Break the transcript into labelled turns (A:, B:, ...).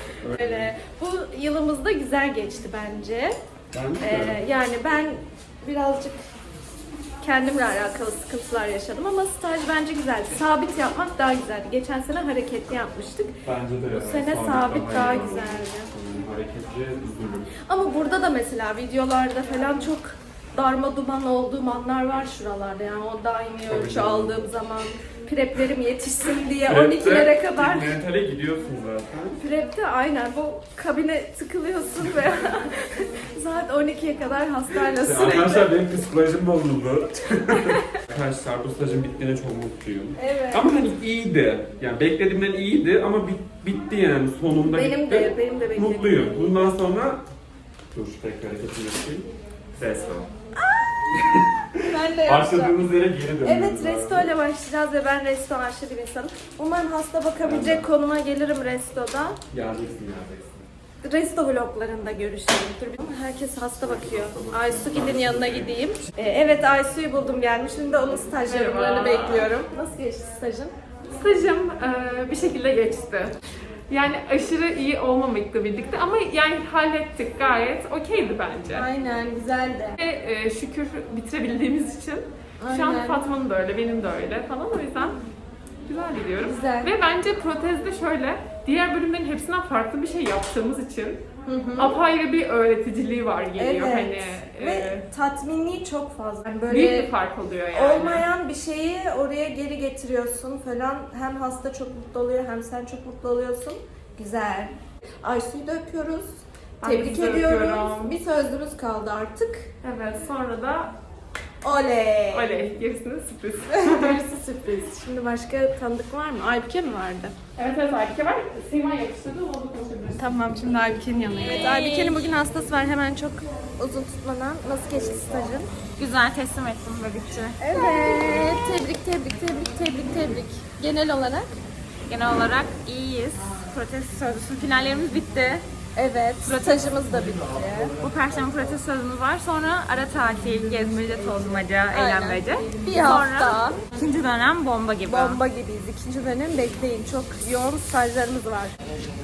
A: Öyle. Bu yılımız da güzel geçti bence. Ee, yani ben birazcık kendimle alakalı sıkıntılar yaşadım ama staj bence güzeldi. Sabit yapmak daha güzeldi. Geçen sene hareketli yapmıştık.
B: Bence de.
A: Bu sene sabit daha güzeldi.
B: Hareketli üzülüm.
A: Ama burada da mesela videolarda falan çok darma duman olduğum anlar var şuralarda. Yani o daimi ölçü aldığım zaman preplerim yetişsin diye 12'lere kadar
B: Mentale gidiyorsun zaten.
A: Prep'te aynen bu kabine tıkılıyorsun ve saat 12'ye kadar hastayla sürekli.
B: Arkadaşlar benim psikolojim bozuldu. Arkadaşlar bu stajın bittiğine çok mutluyum.
A: Evet.
B: Ama hani iyiydi. Yani beklediğimden iyiydi ama bit- bitti yani sonunda
A: Benim
B: bitti.
A: de, benim de beklediğim
B: Mutluyum. Bundan sonra dur tekrar hareketini yapayım. Resto.
A: Ben de yapacağım.
B: Başladığımız yere geri dönüyoruz.
A: Evet resto ile başlayacağız ve ben resto aşırı bir insanım. Umarım hasta bakabilecek konuma gelirim restoda.
B: Geleceksin geleceksin.
A: Resto vloglarında görüşelim. Dur bir- Herkes hasta bakıyor. Aysu gidin yanına gideyim. Ee, evet Aysu'yu buldum gelmiş. Şimdi onun staj yorumlarını bekliyorum. Nasıl geçti stajın?
C: Stajım eee, bir şekilde geçti. Yani aşırı iyi olmamakla birlikte ama yani hallettik gayet okeydi bence.
A: Aynen güzeldi.
C: Ve eee, şükür bitirebildiğimiz için şu an
A: Aynen.
C: Fatma'nın da öyle, benim de öyle falan o yüzden güzel gidiyoruz.
A: Güzel.
C: Ve bence protezde şöyle, diğer bölümlerin hepsinden farklı bir şey yaptığımız için apayrı bir öğreticiliği var geliyor
A: Evet.
C: hani.
A: Ve
C: eee,
A: tatminliği çok fazla. Yani
C: büyük
A: böyle
C: bir fark oluyor yani.
A: olmayan bir şeyi oraya geri getiriyorsun falan. Hem hasta çok mutlu oluyor hem sen çok mutlu oluyorsun. Güzel. Aysu'yu da öpüyoruz.
C: Ben de
A: Tebrik ediyoruz.
C: öpüyorum.
A: Bir sözümüz kaldı artık.
C: Evet sonra da
A: Oley.
C: oley gerisini sürpriz.
A: Gerisi sürpriz. Şimdi başka tanıdık var mı? Aybüke mi vardı?
C: Evet evet Aybüke var. Sima yapıştırdı onu konuşabiliriz.
A: Tamam şimdi Aybüke'nin yanına Evet Aybüke'nin bugün hastası var. Hemen çok uzun tutmadan. Nasıl geçti stajın?
D: Güzel teslim ettim bitti.
A: Evet. Tebrik tebrik tebrik tebrik tebrik. Genel olarak.
D: Genel olarak iyiyiz. Protez sözlüsü finallerimiz bitti.
A: Evet. Stajımız da bitti.
D: Bu perşembe protez sözümüz var. Sonra ara tatil, gezmece, tozmaca, eğlenmece.
A: Bir
D: Sonra
A: hafta.
D: ikinci dönem bomba gibi.
A: Bomba gibiyiz. İkinci dönem bekleyin. Çok yoğun stajlarımız var.